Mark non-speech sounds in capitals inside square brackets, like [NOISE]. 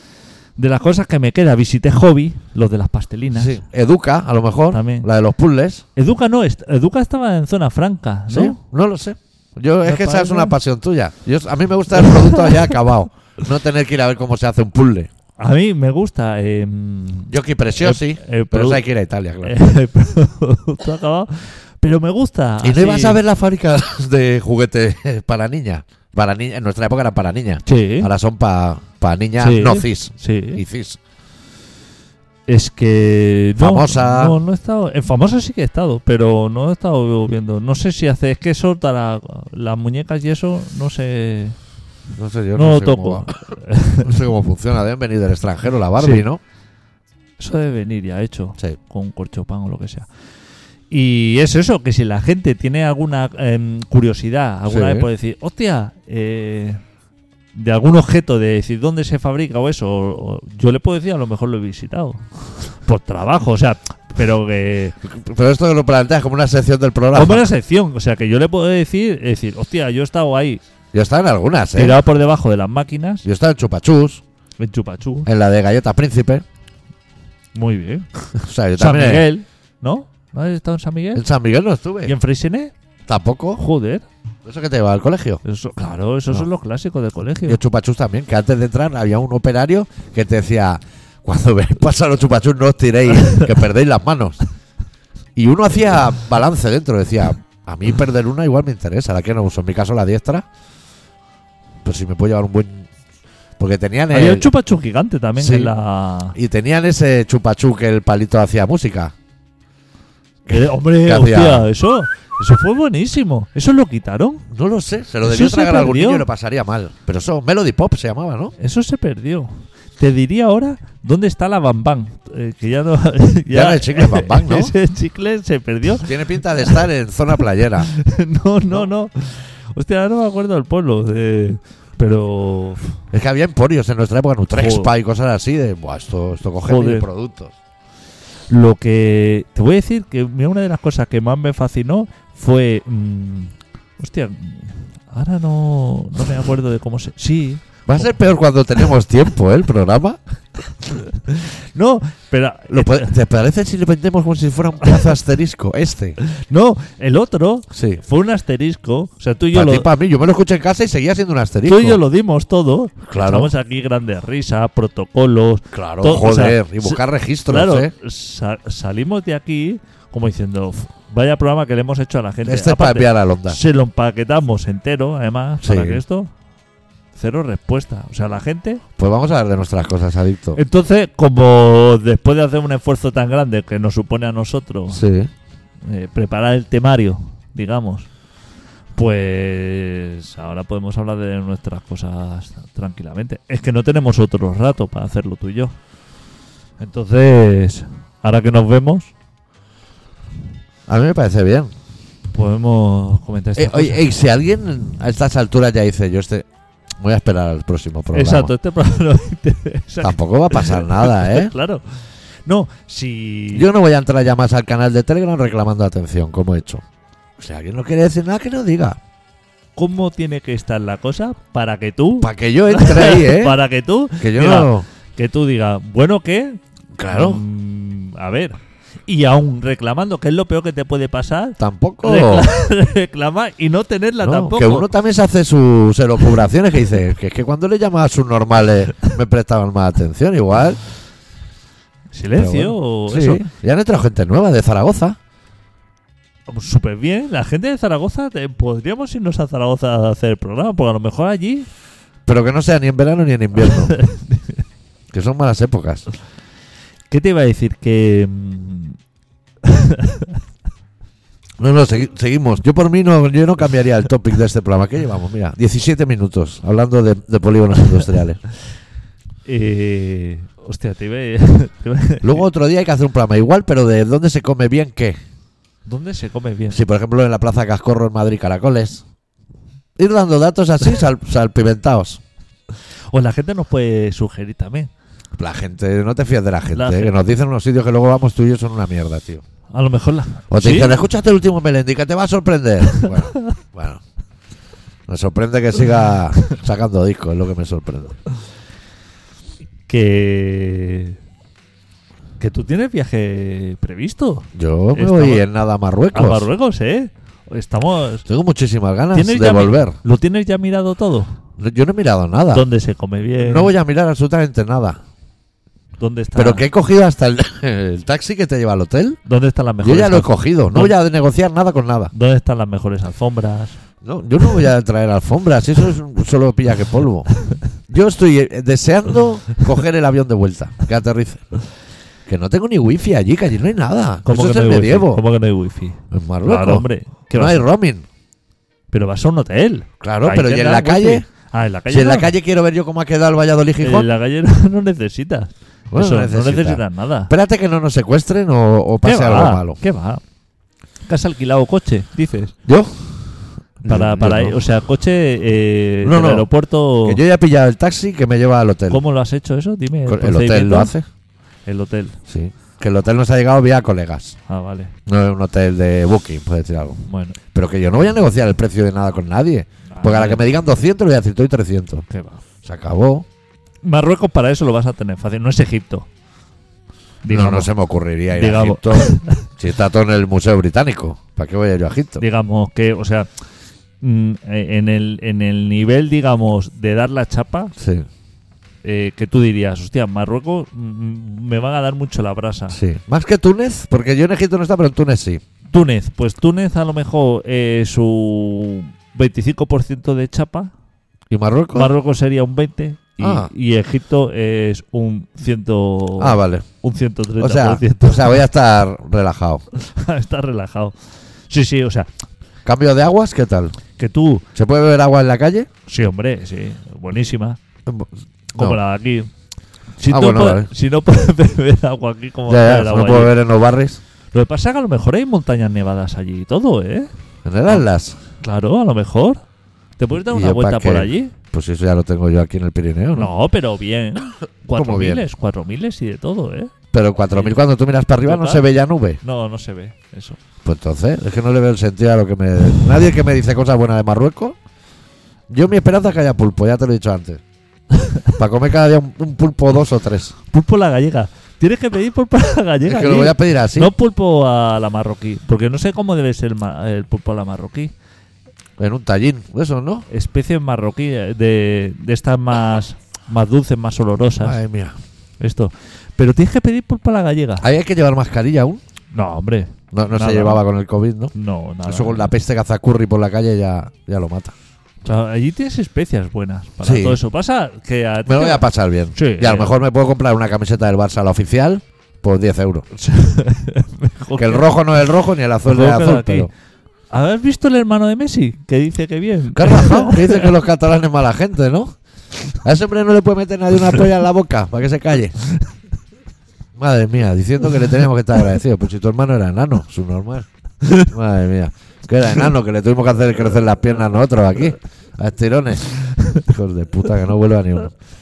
De las cosas que me queda. Visité Hobby, los de las pastelinas. Sí. Educa, a lo mejor, También. la de los puzzles. Educa no, est- Educa estaba en zona franca, ¿Sí? ¿no? No, lo sé. Yo, es Me que esa es parece- una pasión tuya. Yo, a mí me gusta el producto ya acabado. No tener que ir a ver cómo se hace un puzzle. A mí me gusta. em, Yo que preciosi, El- el pero produ- eso hay que ir a Italia, claro. [LAUGHS] Eh, producto acabado. Pero me gusta. ¿Y no así. ibas a ver la fábrica de juguetes para niña? Para niña, en nuestra época era para niña. Sí. Ahora son para niña Sí. no cis. Sí. Y cis. Es que. no, Famosa. No, no he estado. En famosa sí que he estado, pero no he estado viendo. No sé si hace. Es que eso, para las muñecas y eso, no sé. No sé, yo no no, lo sé toco. Cómo va. No sé cómo funciona. Deben venir del extranjero la Barbie, Sí. ¿no? Eso debe venir ya hecho. Sí. Con un corchopán o lo que sea. Y es eso, que si la gente tiene alguna em, curiosidad, alguna Sí. vez por decir, hostia, eh, de algún objeto, de decir dónde se fabrica o eso, o- o- yo le puedo decir, a lo mejor lo he visitado. [LAUGHS] Por trabajo, o sea, pero que. Pero esto lo planteas como una sección del programa. Como una sección, o sea, que yo le puedo decir, es decir, hostia, yo he estado ahí, Yo estaba en algunas, ¿eh? tirado por debajo de las máquinas, Yo Eh. estaba en Chupachus, en Chupachú, en la de Galletas Príncipe. [LAUGHS] muy bien. O sea, yo San también. Miguel, ¿no? ¿No has estado en San Miguel? En San Miguel no ¿Y estuve. en Freisené? Tampoco. Joder. Eso que te llevaba al colegio. Eso, claro, esos No. son los clásicos del colegio. Y en Chupachus también, que antes de entrar había un operario que te decía: Cuando veáis pasar los Chupachus, no os tiréis, que perdéis las manos. Y uno hacía balance dentro, decía: A mí perder una igual me interesa, la que no uso. En mi caso, la diestra. Pero si me puedo llevar un buen. Porque tenían Había el- un chupachu gigante también Sí. en la. Y tenían ese chupachú que el palito hacía música. Eh, hombre, ¿Qué hacía? hostia, eso, eso fue buenísimo. ¿Eso lo quitaron? No lo sé, se lo Eso debió se tragar a algún perdió. niño y lo pasaría mal. Pero eso, Melody Pop se llamaba, ¿no? Eso se perdió. Te diría ahora dónde está la Bambam. que ya no. [LAUGHS] Ya no hay chicle Bam Bam, ¿no? Ese chicle se perdió. [LAUGHS] Tiene pinta de estar en zona playera. no, no, no. Hostia, ahora no me acuerdo del pueblo. eh, Pero. Es que había emporios en nuestra época, en Utrexpa Joder. y cosas así, de, Buah, esto, esto coge mil Joder. productos. Lo que te voy a decir que mira, una de las cosas que más me fascinó fue. mm, hostia, ahora no, no me acuerdo de cómo se. Sí, Va a ser peor cuando tenemos tiempo, ¿eh? El programa. no, pero. Lo puede- ¿Te parece si lo vendemos como si fuera un pedazo de asterisco? Este. [LAUGHS] No, el otro Sí. fue un asterisco. O sea, tú y yo Para lo. ti, para mí. Yo me lo escuché en casa y seguía siendo un asterisco. Tú y yo lo dimos todo. Claro. Estamos aquí grandes risas, protocolos. Claro, to- o joder. sea, y buscar registros, claro, ¿eh? sa- salimos de aquí como diciendo, "Uf, vaya programa que le hemos hecho a la gente. Este es para Aparte, enviar a Londra. se lo empaquetamos entero, además, Sí. para que esto. Cero respuesta. O sea, la gente. Pues vamos a hablar de nuestras cosas, adicto. Entonces, como después de hacer un esfuerzo tan grande que nos supone a nosotros Sí. eh, preparar el temario, digamos, pues ahora podemos hablar de nuestras cosas tranquilamente. Es que no tenemos otro rato para hacerlo tú y yo. Entonces, ahora que nos vemos, A mí me parece bien. podemos comentar Eh, estas oye, cosas. ey, si alguien a estas alturas ya dice, yo este. Voy a esperar al próximo eh, programa. Exacto, este programa. [LAUGHS] Exacto. Tampoco va a pasar nada, ¿eh? [LAUGHS] Claro. No, si. Yo no voy a entrar ya más al canal de Telegram reclamando atención, como he hecho. O sea, que no quiere decir nada que no diga. ¿Cómo tiene que estar la cosa para que tú. Para que yo entre ahí, ¿eh? [LAUGHS] para que tú. que yo Mira, no. que tú digas, bueno, ¿qué? Claro. Mm, a ver. Y aún reclamando, que es lo peor que te puede pasar, Tampoco. recla- [LAUGHS] reclamar y no tenerla no, tampoco. Que uno también se hace sus elucubraciones que dice, que es que cuando le llamaba a sus normales me prestaban más atención, [LAUGHS] igual. pero Silencio bueno. o Sí, eso. Ya han entrado gente nueva de Zaragoza. Súper bien. La gente de Zaragoza, te- podríamos irnos a Zaragoza a hacer el programa, porque a lo mejor allí Pero que no sea ni en verano ni en [LAUGHS] invierno. que son malas épocas. ¿Qué te iba a decir? Que. mm, No, no, segui- seguimos. Yo por mí no, yo no cambiaría el topic de este programa. ¿Qué llevamos? Mira, 17 minutos hablando de, de polígonos industriales. eh, hostia, te iba, a- [LAUGHS] te iba a- Luego otro día hay que hacer un programa igual, pero de dónde se come bien qué. ¿Dónde se come bien? Si por ejemplo en la Plaza Cascorro en Madrid Caracoles. Ir dando datos así sal- salpimentados. O la gente nos puede sugerir también. La gente, no te fíes de la gente, La eh, que gente. nos dicen unos sitios que luego vamos tú y yo son una mierda, tío. A lo mejor la. O te ¿Sí? dicen, escúchate el último Melendi, que te va a sorprender. bueno, [LAUGHS] bueno. Me sorprende que siga sacando discos, es lo que me sorprende. que que tú tienes viaje previsto Yo me Estamos- voy en nada a a Marruecos. Marruecos, ¿eh? Estamos Tengo muchísimas ganas ¿Tienes de ya mi- volver. ¿Lo tienes ya mirado todo? No- Yo no he mirado nada. ¿Dónde se come bien? No voy a mirar absolutamente nada. ¿Dónde está? Pero que he cogido hasta el, [LAUGHS] el taxi que te lleva al hotel. ¿Dónde están las Yo mejores? ya lo he alf- cogido. No ¿Dónde- voy a negociar nada con nada. ¿Dónde están las mejores alfombras? No, yo no voy a traer alfombras. Eso es un- solo pilla que polvo. Yo estoy eh, deseando coger el avión de vuelta. Que aterrice. Que no tengo ni wifi allí, que allí no hay nada. Eso es no el hay medievo. wifi? ¿Cómo que no hay wifi? En Marruecos. Claro, hombre. ¿Qué no vas a- hay roaming. Pero vas a un hotel. Claro, Ahí pero ¿y en la tendrás calle? wifi. Ah, en la calle. Si en la no. calle quiero ver yo cómo ha quedado el Valladolid Gijón. En la calle [LAUGHS] no, no necesitas. Bueno, Eso, no no necesita. necesitas nada. Espérate que no nos secuestren o, o pase ¿Qué algo va? malo. ¿Qué va? ¿Que has alquilado coche? Dices. ¿Yo? Para, Yo para no. ir- o sea, coche eh, No, del no. aeropuerto. Que yo ya he pillado el taxi que me lleva al hotel. ¿Cómo lo has hecho eso? Dime. Co- ¿El hotel procedimiento. lo hace? El hotel. Sí. Que el hotel nos ha llegado vía colegas. Ah, vale. No es un hotel de booking, puede decir algo. Bueno. Pero que yo no voy a negociar el precio de nada con nadie. Porque a Ah. la que me digan 200 le voy a decir, estoy 300. ¿Qué va? Se acabó. Marruecos para eso lo vas a tener fácil. No es Egipto. Digamos. No, no se me ocurriría ir Digamos. [LAUGHS] a Egipto. si está todo en el Museo Británico. ¿Para qué voy a ir yo a Egipto? Digamos que, o sea, mm, eh, en el, en el nivel, digamos, de dar la chapa, Sí, eh, que tú dirías, hostia, Marruecos mm, me van a dar mucho la brasa. sí. Más que Túnez, porque yo en Egipto no está, pero en Túnez sí. Túnez, pues Túnez a lo mejor eh, su 25% de chapa. ¿Y Marruecos? Marruecos sería un 20 y, Ah. y Egipto es un 100 ah, vale. un 130%. O sea, o [LAUGHS] sea, voy a estar relajado. Ah, está relajado. Sí, sí, o sea, Cambio de aguas, ¿qué tal? que tú, ¿Se puede beber agua en la calle? sí, hombre, sí, buenísima, No. como la de aquí. Si, Ah, tú bueno, puedes- vale. si no puedes [LAUGHS] beber agua aquí, como Ya, ya, beber no agua puedo allí? beber en los barrios. Lo que pasa es que a lo mejor hay montañas nevadas allí y todo, ¿eh? En el Atlas. Claro, a lo mejor. ¿Te puedes dar ¿Y una yo pa' vuelta qué? por allí? Pues eso ya lo tengo yo aquí en el Pirineo, ¿no? No, pero bien. Cuatro [COUGHS] ¿Cómo bien? miles, cuatro miles y de todo, ¿eh? Pero 4.000 cuando tú miras para arriba no Total. se ve ya nube. No, no se ve eso. Pues entonces, es que no le veo el sentido a lo que me... Nadie que me dice cosas buenas de Marruecos. Yo mi esperanza es que haya pulpo, ya te lo he dicho [LAUGHS] antes. para comer cada día un, un pulpo dos o tres. Pulpo a la gallega. Tienes que pedir pulpo a la gallega. es que lo tío. voy a pedir así. No pulpo a la marroquí, porque no sé cómo debe ser el, ma- el pulpo a la marroquí. En un tallín, eso, ¿no? Especies marroquí eh, de, de estas más, más dulces, más olorosas. Madre mía. Esto. Pero tienes que pedir pulpo a la gallega. Ahí hay que llevar mascarilla aún. No, hombre. No, no Nada. se llevaba con el COVID, ¿no? No, nada. Eso con la peste que hace a Curry por la calle ya, ya lo mata. O sea, allí tienes especias buenas para Sí. todo eso. Pasa que a ti Me lo te- voy [LAUGHS] a pasar bien. Sí, y a lo eh. mejor me puedo comprar una camiseta del Barça, la oficial, por 10 [LAUGHS] euros. Mejor Que el que- rojo no es el rojo ni el azul no es el Rojo de azul, aquí. pero. ¿Has visto el hermano de Messi? Que dice que bien. ¿Qué [LAUGHS] razón? Que dice que los catalanes mala gente, ¿no? A ese hombre no le puede meter nadie una polla en la boca para que se calle. Madre mía, diciendo que le teníamos que estar agradecidos. Pues si tu hermano era enano, subnormal. Madre mía, que era enano, que le tuvimos que hacer crecer las piernas nosotros aquí, a estirones. Hijos de puta, que no vuelva ni uno.